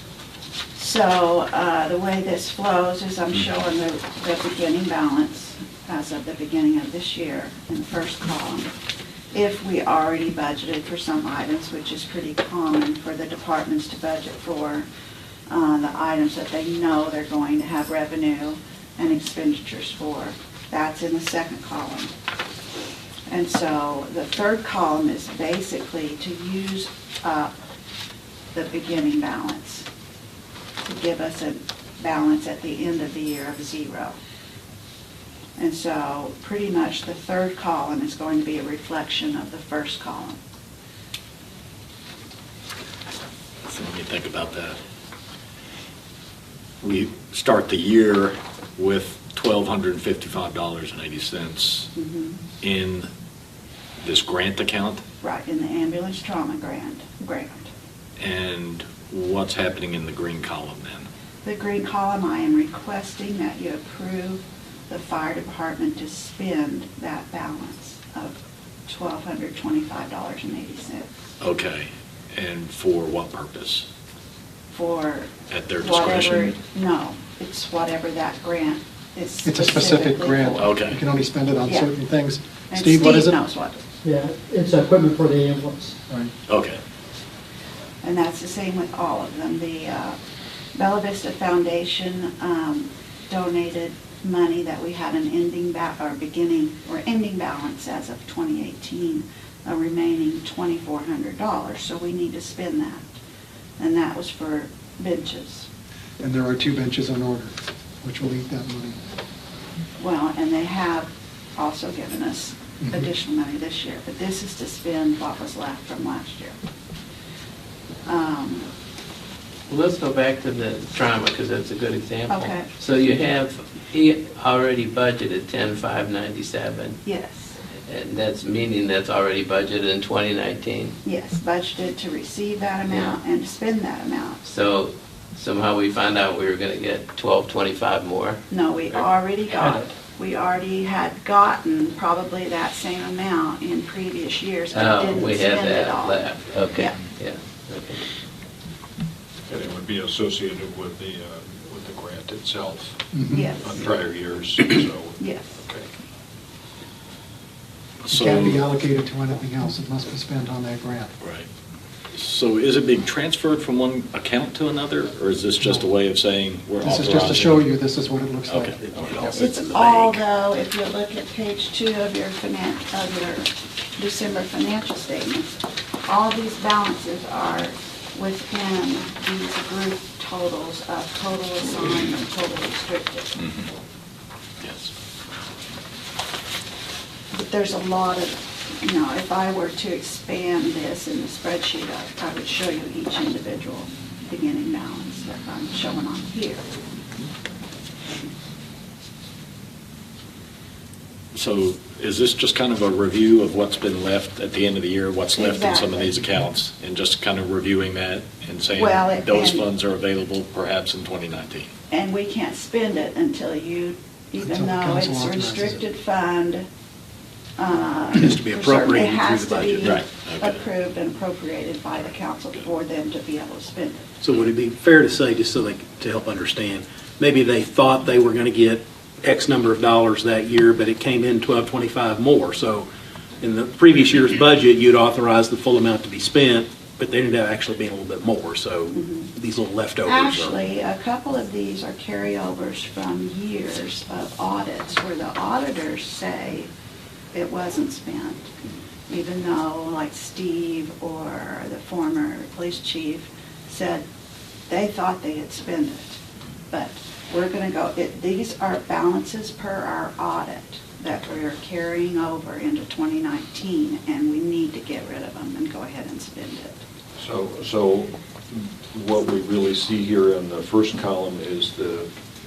So uh, the way this flows is I'm showing the, the beginning balance as of the beginning of this year in the first column. If we already budgeted for some items, which is pretty common for the departments to budget for, uh, the items that they know they're going to have revenue and expenditures for, that's in the second column. And so the third column is basically to use up the beginning balance, to give us a balance at the end of the year of zero. And so pretty much the third column is going to be a reflection of the first column. So Let me think about that. We start the year with $1,255.80 Mhm. in this grant account, Right, in the ambulance trauma grant, grant. and what's happening in the green column then? The green column, I am requesting that you approve the fire department to spend that balance of twelve hundred twenty-five dollars and eighty cents. Okay, and for what purpose? for. At their whatever- discretion? No, it's whatever that grant is. It's a specific specifically grant. for. Okay. You can only spend it on Yeah. certain things. And Steve, what is it? knows what. Yeah, it's equipment for the ambulance. Right. Okay, And that's the same with all of them. The uh, Bella Vista Foundation um, donated money that we had an ending, ba- or beginning, or ending balance as of 2018, a remaining $2,400, so we need to spend that. And that was for benches. And there are two benches on order, which will eat that money. Well, and they have also given us Mhm. additional money this year, but this is to spend what was left from last year. Um, Well, let's go back to the trauma, because that's a good example. Okay. So you have, he already budgeted ten five ninety-seven, Yes, and that's meaning that's already budgeted in twenty nineteen. yes, budgeted to receive that amount and to spend that amount. So somehow we found out we were gonna get twelve twenty-five more. No, we already got, we already had gotten probably that same amount in previous years, but Oh, didn't we had spend it that all. left, okay, Yeah. yeah, okay. And it would be associated with the, uh, with the grant itself Mhm. on Yes, prior years, so, yes. okay. It so. can't be allocated to anything else. It must be spent on that grant. Right. So is it being transferred from one account to another, or is this just a way of saying we're This authorizing? is just to show you, this is what it looks like. Okay. It's all, though, if you look at page two of your finan, of your December financial statements, all these balances are within these group totals of total assigned and total restricted. Mm-hmm. Yes. But there's a lot of, you know, if I were to expand this in the spreadsheet, I- I would show you each individual beginning balance that I'm showing on here. So is this just kind of a review of what's been left at the end of the year, what's left in some of Exactly. these accounts? And just kind of reviewing that and Well, it- saying those and- funds are available perhaps in 2019? And we can't spend it until you, even Until the though council it's a authorizes it. restricted fund. uh, It has to be for certain- appropriated through the budget. It Right, has to be okay. approved and appropriated by the council for them to be able to spend it. So would it be fair to say, just so they, to help understand, maybe they thought they were going to get X number of dollars that year, but it came in twelve twenty-five more? So in the previous year's budget, you'd authorize the full amount to be spent, but they ended up actually being a little bit more, so these little leftovers are. Mm-hmm. Actually, a couple of these are carryovers from years of audits where the auditors say it wasn't spent, even though like Steve or the former police chief said they thought they had spent it. But we're going to go, it- these are balances per our audit that we're carrying over into 2019, and we need to get rid of them and go ahead and spend it. So, so what we really see here in the first column is the